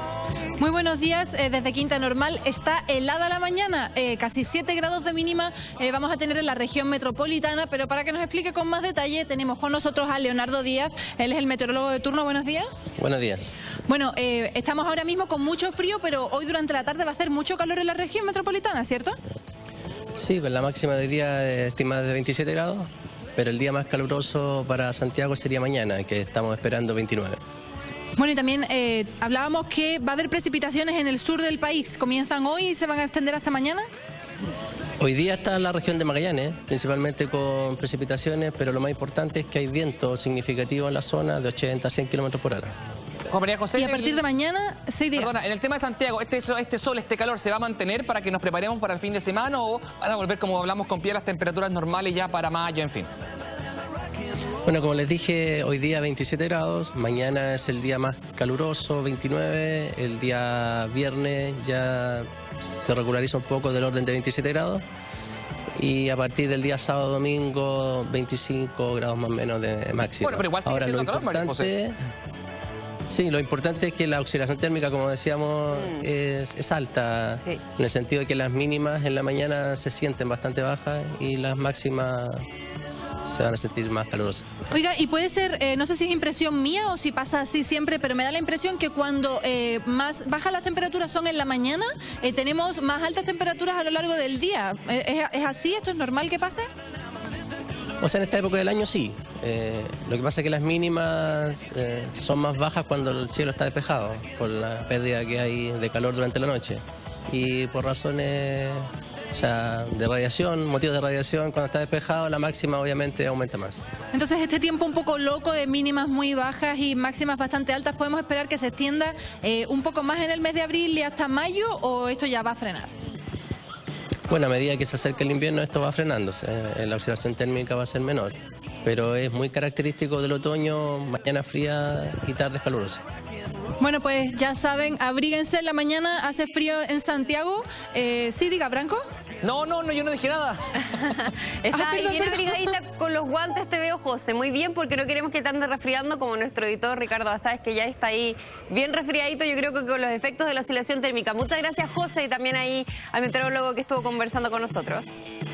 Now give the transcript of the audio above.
Muy buenos días eh, desde Quinta Normal. Está helada la mañana, eh, casi 7 grados de mínima eh, vamos a tener en la región metropolitana, pero para que nos explique con más detalle tenemos con nosotros a Leonardo Díaz, él es el meteorólogo de turno. Buenos días. Buenos días. Bueno, estamos ahora mismo con mucho frío, pero hoy durante la tarde va a hacer mucho calor en la región metropolitana, ¿cierto? Sí, pues la máxima de día es estimada de 27 grados, pero el día más caluroso para Santiago sería mañana, que estamos esperando 29. Bueno, y también eh, hablábamos que va a haber precipitaciones en el sur del país. ¿Comienzan hoy y se van a extender hasta mañana? Hoy día está en la región de Magallanes, principalmente con precipitaciones, pero lo más importante es que hay viento significativo en la zona de 80 a 100 kilómetros por hora. y a partir de mañana, sí, Perdona, en el tema de Santiago, este, este sol, este calor, ¿se va a mantener para que nos preparemos para el fin de semana o van a volver, como hablamos, con pie las temperaturas normales ya para mayo, en fin? Bueno, como les dije, hoy día 27 grados, mañana es el día más caluroso, 29, el día viernes ya se regulariza un poco del orden de 27 grados y a partir del día sábado domingo 25 grados más o menos de máximo. Bueno, pero igual sigue Ahora lo importante Sí, lo importante es que la oxidación térmica, como decíamos, mm. es, alta, en el sentido de que las mínimas en la mañana se sienten bastante bajas y las máximas se van a sentir más calurosas. Oiga, y puede ser, eh, no sé si es impresión mía o si pasa así siempre, pero me da la impresión que cuando eh, más bajas las temperaturas son en la mañana, eh, tenemos más altas temperaturas a lo largo del día. ¿Es, así? ¿Esto es normal que pase? O sea, en esta época del año sí. lo que pasa es que las mínimas son más bajas cuando el cielo está despejado, por la pérdida que hay de calor durante la noche. Y por razones o sea, de radiación, motivos de radiación, cuando está despejado, la máxima obviamente aumenta más. Entonces, este tiempo un poco loco de mínimas muy bajas y máximas bastante altas, ¿podemos esperar que se extienda eh, un poco más en el mes de abril y hasta mayo o esto ya va a frenar? Bueno, a medida que se acerca el invierno esto va frenándose, eh, la oxidación térmica va a ser menor, pero es muy característico del otoño, mañana fría y tardes calurosas. Bueno, pues ya saben, abríguense en la mañana, hace frío en Santiago. Eh, sí, diga, Branco. No, no, no, yo no dije nada. Está ahí bien abrigadita con los guantes, te veo, José. Muy bien, porque no queremos que te ande resfriando como nuestro editor Ricardo Asáez, que ya está ahí bien resfriadito, yo creo que con los efectos de la oscilación térmica. Muchas gracias, José, y también ahí al meteorólogo que estuvo conversando con nosotros.